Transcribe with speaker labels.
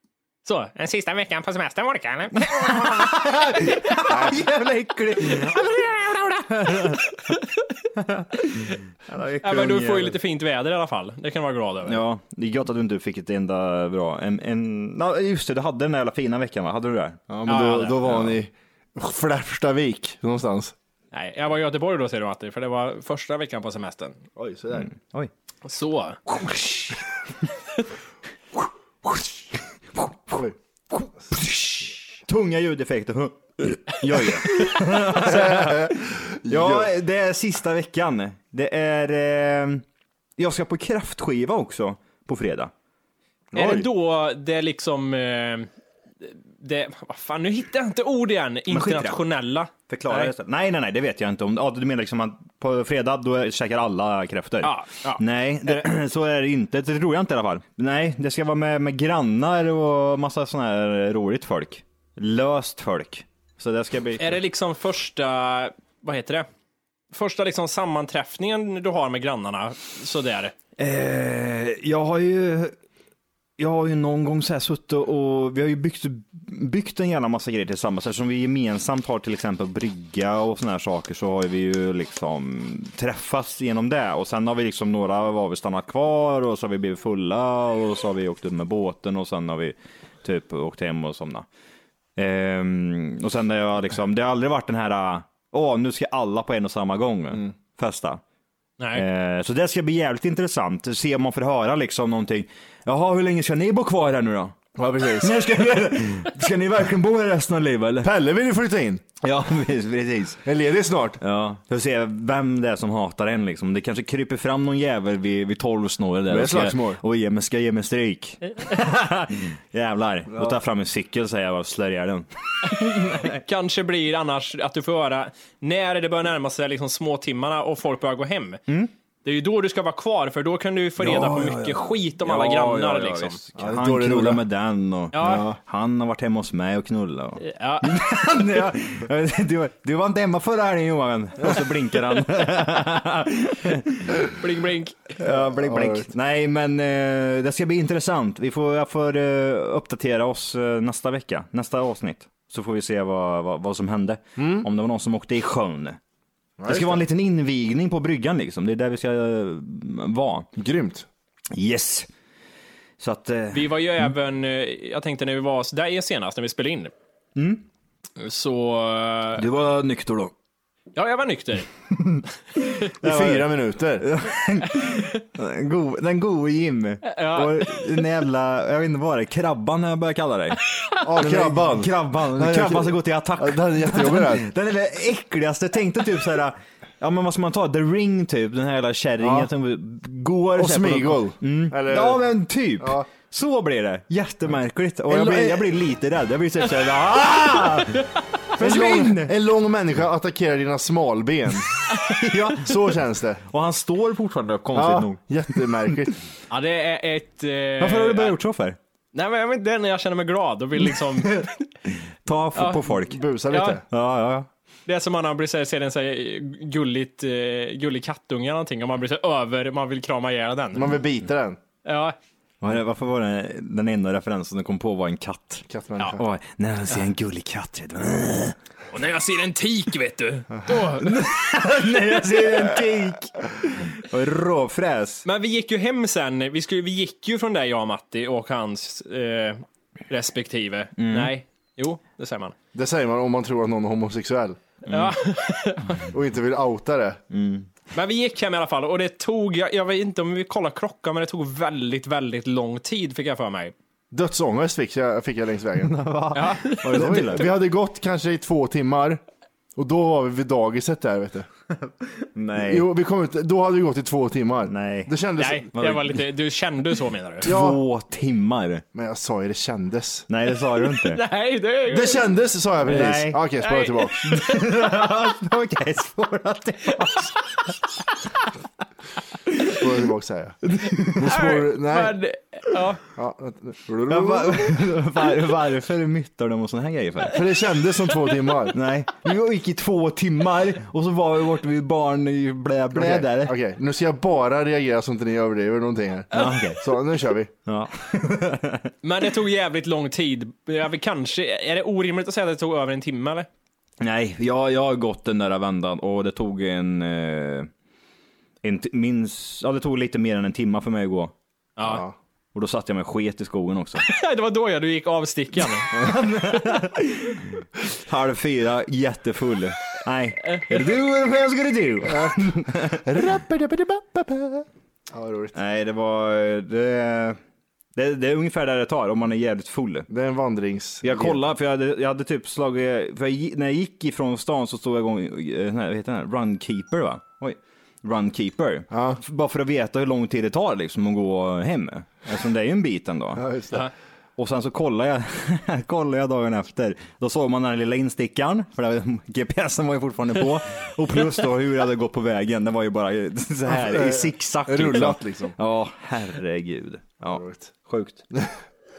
Speaker 1: Så, den sista veckan på semestern var det kan.
Speaker 2: Jävla äcklig!
Speaker 1: Ja, men du får ju lite fint väder i alla fall. Det kan du vara glad över.
Speaker 2: Ja, det är gött att du inte fick ett enda bra... En, en... Ja, just det, du hade den där jävla fina veckan va? Hade du det?
Speaker 3: Ja, men
Speaker 1: Ja,
Speaker 3: då,
Speaker 1: det-
Speaker 3: då var ni i Flärstavik någonstans.
Speaker 1: Nej, jag var i Göteborg då säger du Matti, för det var första veckan på semestern.
Speaker 3: Oj, sådär.
Speaker 2: Oj.
Speaker 1: Så.
Speaker 3: Oj.
Speaker 2: Tunga ljudeffekter. Gör det. ja, det är sista veckan. Det är... Eh... Jag ska på kraftskiva också på fredag.
Speaker 1: Är
Speaker 3: Oj.
Speaker 1: det då det liksom... Eh, det, vad fan, nu hittar jag inte ord igen.
Speaker 2: skit i det.
Speaker 1: Internationella.
Speaker 2: Förklara
Speaker 1: Nej.
Speaker 2: nej. det. Nej, nej, nej, det vet jag inte. Om, ja, du menar liksom att på fredag då käkar alla kräftor?
Speaker 1: Ja, ja.
Speaker 2: Nej, det, så är det inte. Det tror jag inte i alla fall. Nej, det ska vara med, med grannar och massa sån här roligt folk. Löst folk. Så det ska bli...
Speaker 1: Är det liksom första, vad heter det? Första liksom sammanträffningen du har med grannarna, sådär.
Speaker 2: Eh, jag har ju... Jag har ju någon gång så här suttit och vi har ju byggt, byggt en jävla massa grejer tillsammans. Eftersom vi gemensamt har till exempel brygga och såna här saker så har vi ju liksom träffats genom det. Och sen har vi liksom några var vi stannat kvar och så har vi blivit fulla och så har vi åkt ut med båten och sen har vi typ åkt hem och somnat. Ehm, och sen har jag liksom, det har aldrig varit den här, åh nu ska alla på en och samma gång festa.
Speaker 1: Nej.
Speaker 2: Eh, Så det ska bli jävligt intressant. Se om man får höra liksom någonting. Jaha, hur länge ska ni bo kvar här nu då?
Speaker 3: Ja, precis.
Speaker 2: När ska, ni, ska ni verkligen bo här resten av livet eller?
Speaker 3: Pelle vill ju flytta in.
Speaker 2: Ja, precis.
Speaker 3: Är ledig snart.
Speaker 2: Ja, får se vem det är som hatar en liksom. Det kanske kryper fram någon jävel vid, vid tolvsnåret där.
Speaker 3: Det är
Speaker 2: och ska-
Speaker 3: slagsmål.
Speaker 2: Och ge mig, ska ge mig stryk. Jävlar. Då tar jag fram en cykel säger jag och slår ihjäl den.
Speaker 1: Kanske blir annars att du får höra när det börjar närma sig liksom småtimmarna och folk börjar gå hem.
Speaker 2: Mm.
Speaker 1: Det är ju då du ska vara kvar, för då kan du få reda på mycket skit om alla grannar. liksom.
Speaker 2: visst.
Speaker 3: det är
Speaker 2: Han
Speaker 3: dålig
Speaker 2: knullar
Speaker 3: rola.
Speaker 2: med den och
Speaker 1: Ja.
Speaker 2: han har varit hemma hos mig och knullat. Och...
Speaker 1: Ja.
Speaker 2: Ja, du, var- du var inte hemma förra helgen Johan. Och så blinkar han.
Speaker 1: blink, blink.
Speaker 2: ja, blink, blink. Nej, men eh, det ska bli intressant. Vi får, jag får eh, uppdatera oss eh, nästa vecka, nästa avsnitt. Så får vi se vad, vad, vad som hände. Om det var någon som åkte i sjön. Det ska vara en liten invigning på bryggan liksom. Det är där vi ska eh, vara.
Speaker 3: Grymt.
Speaker 2: Yes! Så att... Eh,
Speaker 1: Vi var ju även, eh, jag tänkte när vi var så där senast, när vi spelade in.
Speaker 2: Mm.
Speaker 1: Så, eh,
Speaker 2: Du var nykter då?
Speaker 1: ja, jag var nykter.
Speaker 3: I fyra minuter.
Speaker 2: Go, den gode Jim.
Speaker 1: Ja.
Speaker 2: Och den jävla, jag vet inte vad det är, krabban jag börjar kalla dig.
Speaker 3: Ja, krabban.
Speaker 2: Krabban.
Speaker 3: Nej,
Speaker 2: krabban
Speaker 3: jag-
Speaker 2: ska gå till attack.
Speaker 3: Ja, Den är jättejobbig den.
Speaker 2: Den är det äckligaste, tänk dig typ såhär, ja men vad ska man ta, the ring typ, den här jävla kärringen
Speaker 3: Ja.
Speaker 2: som går
Speaker 3: Och
Speaker 2: så här på-
Speaker 3: Smeagol.
Speaker 2: Mm.
Speaker 3: Eller-
Speaker 2: Ja men typ.
Speaker 3: Ja.
Speaker 2: Så blir det, jättemärkligt. Och
Speaker 3: En
Speaker 2: jag
Speaker 3: lo-
Speaker 2: blir, jag blir lite rädd, jag blir typ såhär, ah!
Speaker 3: En lång,
Speaker 2: Försvinn!
Speaker 3: en lång människa attackerar dina smalben.
Speaker 2: Ja.
Speaker 3: Så känns det.
Speaker 2: Och han står fortfarande konstigt
Speaker 3: Ja,
Speaker 2: nog.
Speaker 3: jättemärkligt.
Speaker 1: Ja, det är ett... eh,
Speaker 2: Varför har du börjat gjort så för?
Speaker 1: Nej, men jag vet inte, det är när jag känner mig glad och vill liksom...
Speaker 2: Ta f-
Speaker 1: Ja.
Speaker 2: på folk.
Speaker 3: Busa
Speaker 1: Ja.
Speaker 3: lite.
Speaker 2: Ja, ja, ja.
Speaker 1: Det är som man blir såhär, ser en såhär gulligt, eh, gullig kattunge eller någonting och man blir så över, man vill krama ihjäl den.
Speaker 3: Man vill bita den.
Speaker 1: Ja,
Speaker 2: Var det- Varför var det den enda referensen du kom på var en katt?
Speaker 3: Kattmänniska.
Speaker 2: Åh, när jag ser en gullig katt. vet du.
Speaker 1: Och när jag ser en tik, vet du. Då.
Speaker 2: när jag ser en tik. Och Råfräs.
Speaker 1: Men vi gick ju hem sen. Vi, skulle, vi gick ju från där, jag och Matti och hans eh, respektive.
Speaker 3: Mm.
Speaker 1: Nej, jo, det säger man.
Speaker 3: Det säger man om man tror att någon är homosexuell.
Speaker 1: Ja.
Speaker 3: Och inte vill outa det.
Speaker 1: Men vi gick hem i alla fall och det tog, jag, jag vet inte om vi kollar klockan, men det tog väldigt, väldigt lång tid fick jag för mig.
Speaker 3: Dödsångest fick jag, fick jag längs vägen.
Speaker 1: Ja.
Speaker 2: Var det så illa?
Speaker 3: vi hade gått kanske i två timmar. Och då var vi vid dagiset där vet du.
Speaker 2: Nej.
Speaker 3: Jo, vi kom ut, då hade vi gått i två timmar.
Speaker 2: Nej.
Speaker 3: Det kändes...
Speaker 1: Nej, det var lite, du kände så menar du?
Speaker 2: Två timmar.
Speaker 3: Men jag sa ju det kändes.
Speaker 2: Nej, det sa du inte.
Speaker 1: Nej, det,
Speaker 3: Det kändes sa jag precis.
Speaker 2: Nej.
Speaker 3: Okej, spara
Speaker 1: Nej.
Speaker 3: tillbaka.
Speaker 2: Okej, spåra tillbaka.
Speaker 3: Spara tillbaka säger jag. Nu spår, nej.
Speaker 1: Men, ja.
Speaker 3: Ja, vänta nu.
Speaker 2: Men va- var, varför myttar de om sådana här grejer för?
Speaker 3: För det kändes som två timmar.
Speaker 2: Nej, vi gick i två timmar och så var vi borta vid barn i blä blä
Speaker 3: Okej,
Speaker 2: där.
Speaker 3: Okej, nu ska jag bara reagera så inte ni överdriver någonting här.
Speaker 2: Ja, okej.
Speaker 3: Så nu kör vi.
Speaker 2: Ja.
Speaker 1: men det tog jävligt lång tid. Jag vill kanske, är det orimligt att säga att det tog över en timme eller?
Speaker 2: Nej, jag, jag har gått den där vändan och det tog en... eh, en t- minst, ja, det tog lite mer än en timme för mig att gå.
Speaker 1: Ja.
Speaker 2: Och då satte jag mig sket i skogen också.
Speaker 1: Det var då jag, du gick avstickaren.
Speaker 2: Halv fyra, jättefull. Nej, är det du eller vem ska det du?
Speaker 3: Rappadibbadibbababa. Ja, vad roligt.
Speaker 2: Nej, det var... eh, Det, det, det är ungefär där det tar om man är jävligt full.
Speaker 3: Det är en vandrings...
Speaker 2: Jag kollade, för jag hade, jag hade typ slagit, för jag, gi- när jag gick ifrån stan så stod jag igång, eh, den här, vad heter den här, runkeeper va? Oj. Runkeeper.
Speaker 3: Ja.
Speaker 2: F- Bara för att veta hur lång tid det tar liksom att gå hem. Eftersom det är ju en bit ändå.
Speaker 3: Ja, just det.
Speaker 2: Och sen så kollade jag, kollade jag dagen efter. Då såg man den här lilla instickaren, för det, GPSen var ju fortfarande på. Och plus då hur jag hade gått på vägen. Den var ju bara så här i zigzag. liksom.
Speaker 3: Rullat liksom.
Speaker 2: Ja, herregud. Ja,
Speaker 3: Roligt.
Speaker 2: sjukt.